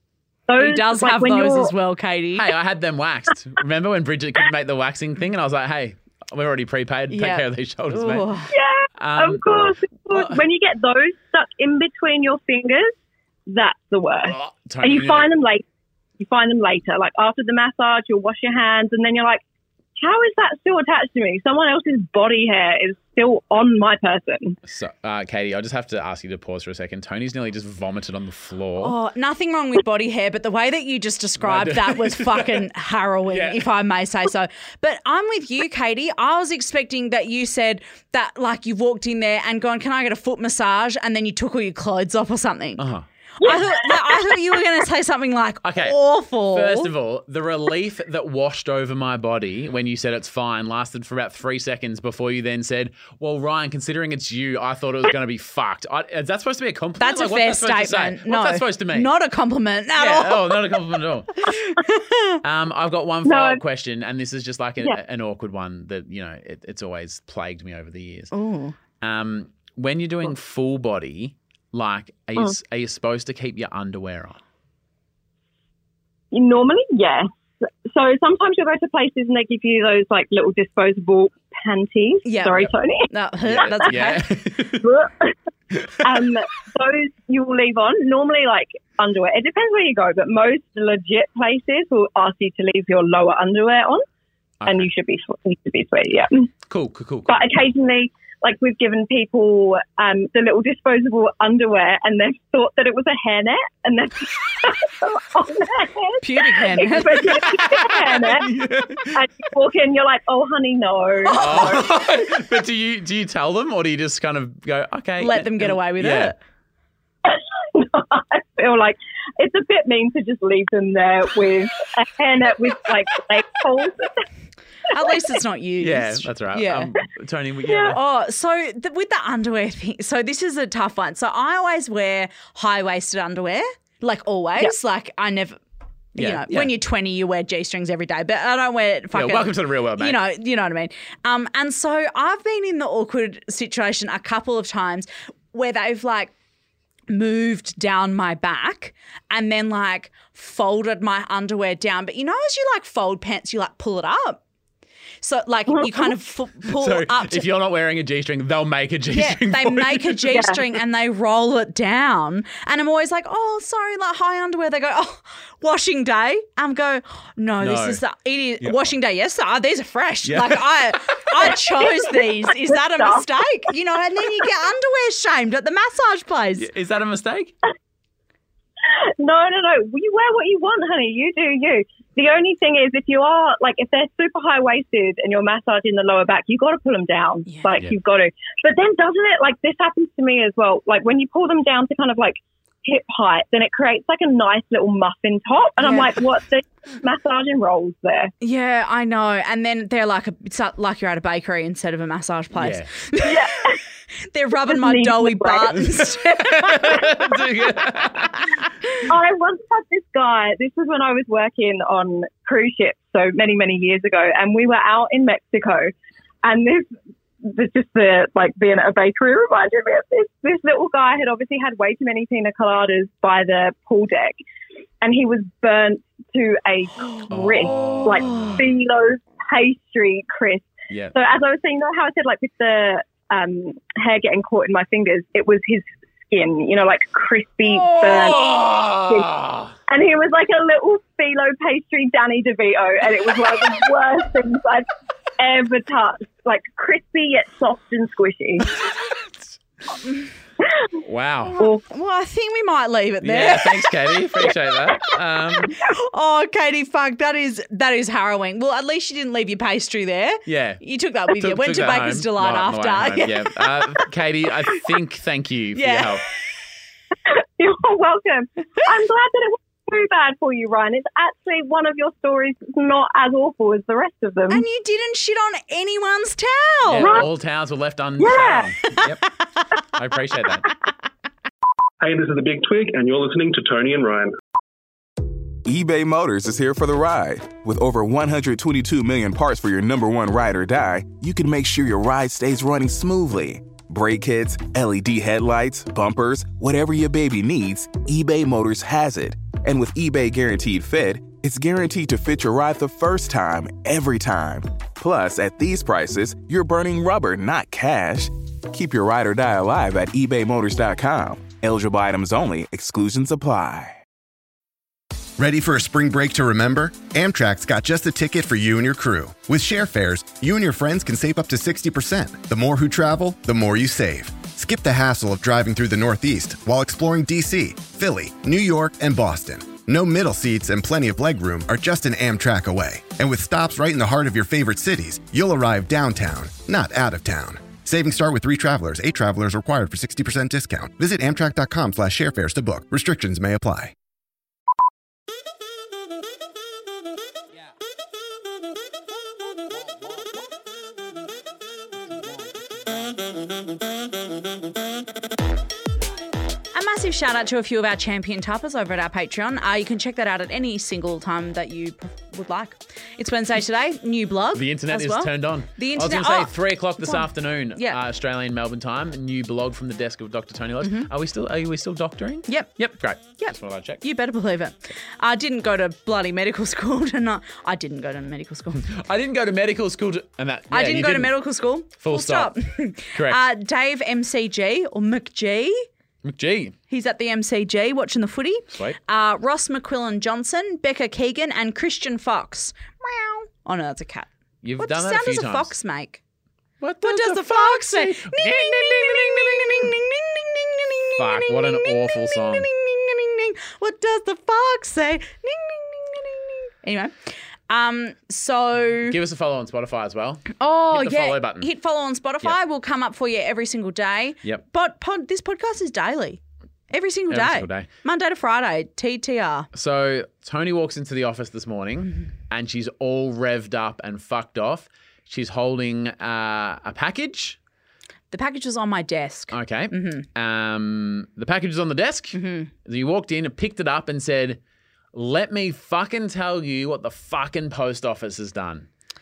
Those, He does like, have when those you're- as well, Katie. hey, I had them waxed. Remember when Bridget couldn't make the waxing thing, and I was like, hey, we're already prepaid. Take Yeah. care of these shoulders, Ooh. mate. Yeah, Um, of course. Of course. Oh. well- when you get those stuck in between your fingers, that's the worst. Oh, Tony, and you know- find them later. You find them later. Like after the massage, you'll wash your hands, and then you're like, how is that still attached to me? Someone else's body hair is still on my person. So, uh, Katie, I just have to ask you to pause for a second. Tony's nearly just vomited on the floor. Oh, nothing wrong with body hair, but the way that you just described that was fucking harrowing, Yeah. if I may say so. But I'm with you, Katie. I was expecting that you said that, like, you walked in there and gone, Can I get a foot massage? And then you took all your clothes off or something. Uh-huh. I, thought, I thought you were going to say something like Okay. awful. First of all, the relief that washed over my body when you said it's fine lasted for about three seconds before you then said, "Well, Ryan, considering it's you, I thought it was going to be fucked." I, is that supposed to be a compliment? that's Like, a what's fair that supposed to say? statement. What's no, that supposed to mean? Not a compliment at all. yeah, oh, not a compliment at all. Um, I've got one follow up No. question, and this is just like an, Yeah. an awkward one that you know it, it's always plagued me over the years. Um, when you're doing full body, like, are Mm. you s are you supposed to keep your underwear on? Normally, yes. So sometimes you'll go to places and they give you those like little disposable panties. Yeah. Sorry, Yep. Tony. No, that's okay. Yeah. um, those you will leave on. Normally, like underwear. It depends where you go, but most legit places will ask you to leave your lower underwear on, and Okay. you should be sw- you should be sweet. Yeah, cool, cool, cool. cool. but occasionally. Like we've given people um, the little disposable underwear, and they've thought that it was a hairnet, and they've on their head. Pubic hair. Expecting it to be a hairnet. And you walk in, you're like, "Oh, honey, no." Oh. but do you do you tell them, or do you just kind of go, okay, Let them get and- away with yeah. it. I feel like it's a bit mean to just leave them there with a hairnet with like leg holes. At least it's not used. Yeah, that's right. Yeah. Um, Tony, we, yeah. Oh, so the, with the underwear thing, so this is a tough one. So I always wear high waisted underwear, like always. Like I never, you Yeah, know, yeah. when you're 20, you wear G strings every day, but I don't wear fucking. welcome to the real world, mate. You know, you know what I mean. Um, and so I've been in the awkward situation a couple of times where they've like moved down my back and then like folded my underwear down. But you know, as you like fold pants, you like pull it up. So like you kind of f- pull So up. to- if you're not wearing a g-string, they'll make a yeah, g-string. they for you. make a G string and they roll it down. And I'm always like, oh, sorry, like high underwear. They go, oh, washing day. I'm go, no, No. this is the it is, Yeah. washing day. Yes, sir. These are fresh. Yeah. Like I, I chose these. Is that a Stop. mistake? You know, and then you get underwear shamed at the massage place. Is that a mistake? No, no, no. You wear what you want, honey. You do you. The only thing is, if you are like, if they're super high waisted and you're massaging the lower back, you got to pull them down. Yeah. Like Yeah. you've got to. But then doesn't it like this happens to me as well? Like when you pull them down to kind of like hip height, then it creates like a nice little muffin top, and I'm Yeah. like, what the massaging rolls there? Yeah, I know. And then they're like a, it's like- like you're at a bakery instead of a massage place. Yeah. They're rubbing my Leave the doughy bread. butt. instead. I once had this guy. This was when I was working on cruise ships, so many, many years ago, and we were out in Mexico, and this. this just the like being at a bakery reminded me of this. This little guy had obviously had way too many pina coladas by the pool deck, and he was burnt to a crisp, like phyllo pastry crisp. Yeah. So as I was saying, you know how I said like with the um, hair getting caught in my fingers, it was his skin, you know, like crispy burnt Oh. and he was like a little phyllo pastry Danny DeVito, and it was one of the worst things I've ever touched. Like crispy yet soft and squishy. Wow. Or well, I think we might leave it there. Yeah, thanks, Katie. Appreciate that. Um, Oh, Katie, fuck, that is that is harrowing. Well, at least you didn't leave your pastry there. yeah. You took that with you. Took- Went took to that Baker's home. Delight Right, on the way after. home, Yeah. Uh, Katie, I think thank you for your Yeah. help. you're welcome. I'm glad that it wasn't too bad for you, Ryan. It's actually one of your stories that's not as awful as the rest of them. And you didn't shit on anyone's towel. Yeah, all towns were left unshown. Yeah. Yep. I appreciate that. Hey, this is the Big Twig, and you're listening to Tony and Ryan. eBay Motors is here for the ride. With over 122 million parts for your number one ride or die, you can make sure your ride stays running smoothly. Brake kits, LED headlights, bumpers, whatever your baby needs, eBay Motors has it. And with eBay Guaranteed Fit, it's guaranteed to fit your ride the first time, every time. Plus, at these prices, you're burning rubber, not cash. Keep your ride or die alive at ebaymotors.com. Eligible items only, exclusions apply. Ready for a spring break to remember? Amtrak's got just the ticket for you and your crew. With share fares, you and your friends can save up to 60%. The more who travel, the more you save. Skip the hassle of driving through the Northeast while exploring DC, Philly, New York, and Boston. No middle seats and plenty of legroom are just an Amtrak away. And with stops right in the heart of your favorite cities, you'll arrive downtown, not out of town. Savings start with three travelers. Eight travelers required for 60% discount. Visit amtrak.com slash sharefares to book. Restrictions may apply. A massive shout out to a few of our champion tappers over at our Patreon. Uh, you can check that out at any single time that you p- would like. It's Wednesday today. New blog. The internet as is well. turned on. I The internet- was going oh, to say three o'clock this go on. afternoon, Yeah. uh, Australian Melbourne time. New blog from the desk of Dr. Tony Lodge. Are we still? Are we still doctoring? Mm-hmm. Yep. Yep. Great. Yep. Just wanted to check. You better believe it. I didn't go to bloody medical school to not. I didn't go to medical school. I didn't go to medical school, to, and that I yeah, didn't you go to medical school. Full stop. Correct. Uh, Dave MCG or McG. McGee. He's at the MCG watching the footy. Sweet. Uh, Ross McQuillan Johnson, Becca Keegan, and Christian Fox. Meow. Oh no, that's a cat. You've What done that a sound few does a times. fox make? What What does the fox say? Ding, ding, ding, ding, ding, ding, ding, ding, ding, ding, ding, ding, Fuck, ding, what an ding, ding, awful ding, song. ding, ding, ding, ding, ding. What does the fox say? Ding, ding, ding, ding, ding, ding. Anyway, um, so Give us a follow on Spotify as well. oh hit the yeah, follow button. hit follow on Spotify. We'll come up for you every single day. Yep. But pod, this podcast is daily, every single Every day, single day. Monday to Friday, TTR. So Tony walks into the office this morning, and she's all revved up and fucked off. She's holding uh, a package. The package was on my desk. Okay. Mm-hmm. Um, the package is on the desk. You walked in and picked it up and said, "Let me fucking tell you what the fucking post office has done."